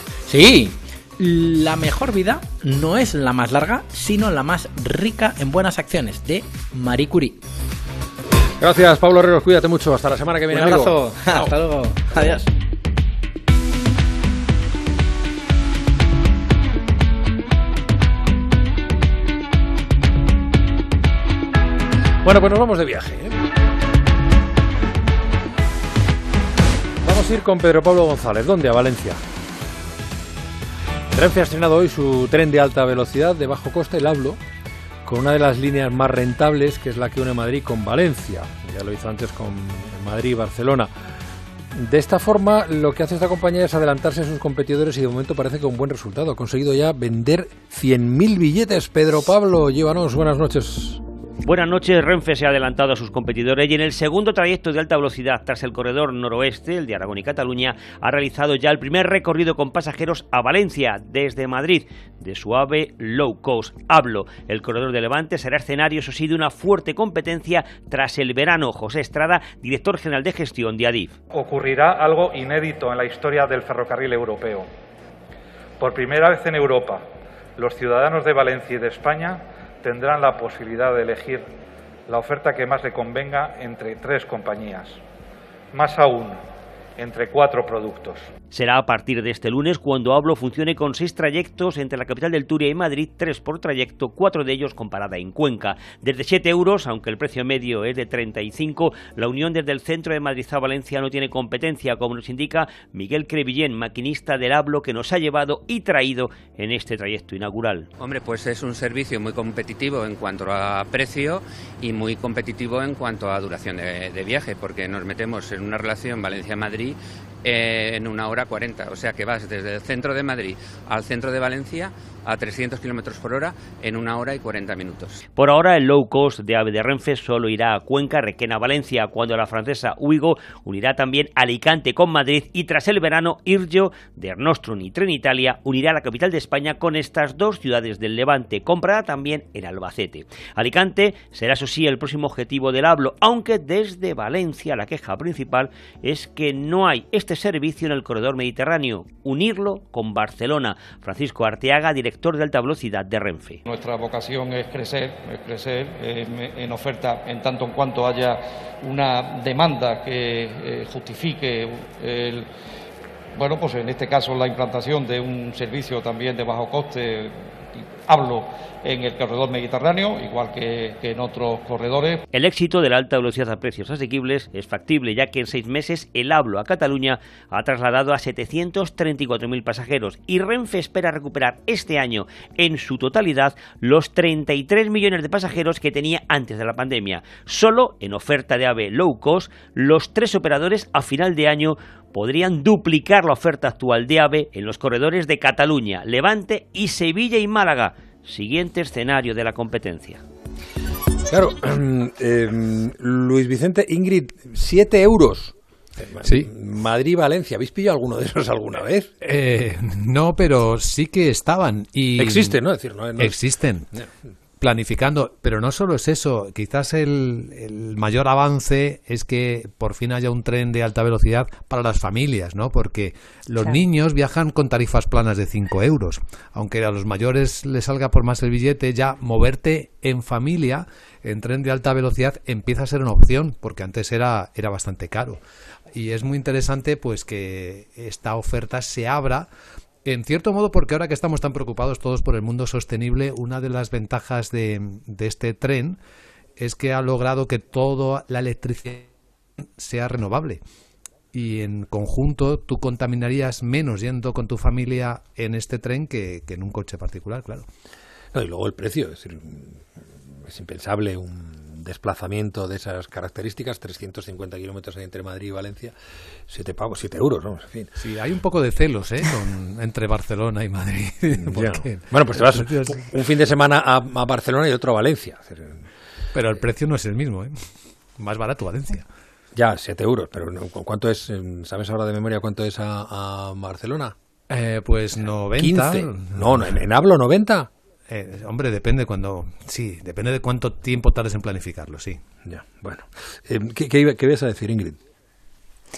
Sí, la mejor vida no es la más larga, sino la más rica en buenas acciones, de Marie Curie. Gracias, Pablo Herreros. Cuídate mucho. Hasta la semana que viene. Un abrazo. Hasta luego. Adiós. Bueno, pues nos vamos de viaje. ¿eh? Vamos a ir con Pedro Pablo González. ¿Dónde? A Valencia. Renfe ha estrenado hoy su tren de alta velocidad de bajo coste, el Hablo, con una de las líneas más rentables, que es la que une Madrid con Valencia. Ya lo hizo antes con Madrid y Barcelona. De esta forma, lo que hace esta compañía es adelantarse a sus competidores y de momento parece que un buen resultado. Ha conseguido ya vender 100.000 billetes. Pedro Pablo, llévanos. Buenas noches. Buenas noches, Renfe se ha adelantado a sus competidores y en el segundo trayecto de alta velocidad tras el corredor noroeste, el de Aragón y Cataluña, ha realizado ya el primer recorrido con pasajeros a Valencia desde Madrid, de suave low cost. Hablo, el corredor de Levante será escenario, eso sí, de una fuerte competencia tras el verano. José Estrada, director general de gestión de Adif. Ocurrirá algo inédito en la historia del ferrocarril europeo. Por primera vez en Europa, los ciudadanos de Valencia y de España tendrán la posibilidad de elegir la oferta que más le convenga entre tres compañías. Más aún, entre cuatro productos. Será a partir de este lunes cuando Hablo funcione con seis trayectos entre la capital del Turia y Madrid, tres por trayecto, cuatro de ellos con parada en Cuenca. Desde 7 euros, aunque el precio medio es de 35, la unión desde el centro de Madrid a Valencia no tiene competencia, como nos indica Miguel Crevillén, maquinista del Hablo, que nos ha llevado y traído en este trayecto inaugural. Hombre, pues es un servicio muy competitivo en cuanto a precio y muy competitivo en cuanto a duración de, de viaje, porque nos metemos en una relación Valencia-Madrid en una hora 40. O sea que vas desde el centro de Madrid al centro de Valencia a 300 kilómetros por hora en una hora y 40 minutos. Por ahora, el low cost de AVE de Renfe solo irá a Cuenca, Requena, Valencia, cuando la francesa Uigo unirá también Alicante con Madrid y tras el verano, Irgio de Ernostrum y Trenitalia unirá la capital de España con estas dos ciudades del Levante. Comprará también en Albacete. Alicante será, eso sí, el próximo objetivo del hablo, aunque desde Valencia la queja principal es que no hay este servicio en el corredor mediterráneo. Unirlo con Barcelona. Francisco Arteaga, director de alta velocidad de Renfe. Nuestra vocación es crecer, es crecer en oferta en tanto en cuanto haya una demanda que eh, justifique el bueno, pues en este caso la implantación de un servicio también de bajo coste hablo en el corredor mediterráneo, igual que, en otros corredores. El éxito de la alta velocidad a precios asequibles es factible, ya que en seis meses el hablo a Cataluña ha trasladado a 734.000 pasajeros y Renfe espera recuperar este año en su totalidad los 33 millones de pasajeros que tenía antes de la pandemia. Solo en oferta de AVE low cost, los tres operadores a final de año podrían duplicar la oferta actual de AVE en los corredores de Cataluña, Levante y Sevilla y Málaga, siguiente escenario de la competencia. Claro, em, Luis Vicente, Ingrid, 7 euros Sí. Madrid-Valencia, ¿habéis pillado alguno de esos alguna vez? Eh, no, pero sí que estaban. Y Existen, ¿no? Es decir, no, no es- Existen. Planificando, pero no solo es eso, quizás el, el mayor avance es que por fin haya un tren de alta velocidad para las familias, ¿no? Porque los Claro. niños viajan con tarifas planas de 5 euros. Aunque a los mayores les salga por más el billete, ya moverte en familia en tren de alta velocidad empieza a ser una opción, porque antes era, era bastante caro. Y es muy interesante pues que esta oferta se abra en cierto modo, porque ahora que estamos tan preocupados todos por el mundo sostenible, una de las ventajas de, este tren es que ha logrado que toda la electricidad sea renovable. Y en conjunto tú contaminarías menos yendo con tu familia en este tren que, que en un coche particular, claro. No, y luego el precio, es decir, es impensable un desplazamiento de esas características, 350 kilómetros entre Madrid y Valencia, 7 pavos, 7 euros, ¿no? En fin. Sí, hay un poco de celos ¿eh? con- entre Barcelona y Madrid. Porque- Bueno, pues te vas un fin de semana a, a Barcelona y otro a Valencia. Pero el precio no es el mismo, ¿eh? Más barato Valencia. Ya, 7 euros, pero no, ¿cu- ¿cuánto es? eh, ¿Sabes ahora de memoria cuánto es a, a Barcelona? Eh, pues 90. 15. No, no, en, en hablo 90. Eh, hombre, depende cuando. Sí, depende de cuánto tiempo tardes en planificarlo, sí. Ya, bueno. Eh, ¿qué, qué, iba- qué ibas a decir, Ingrid?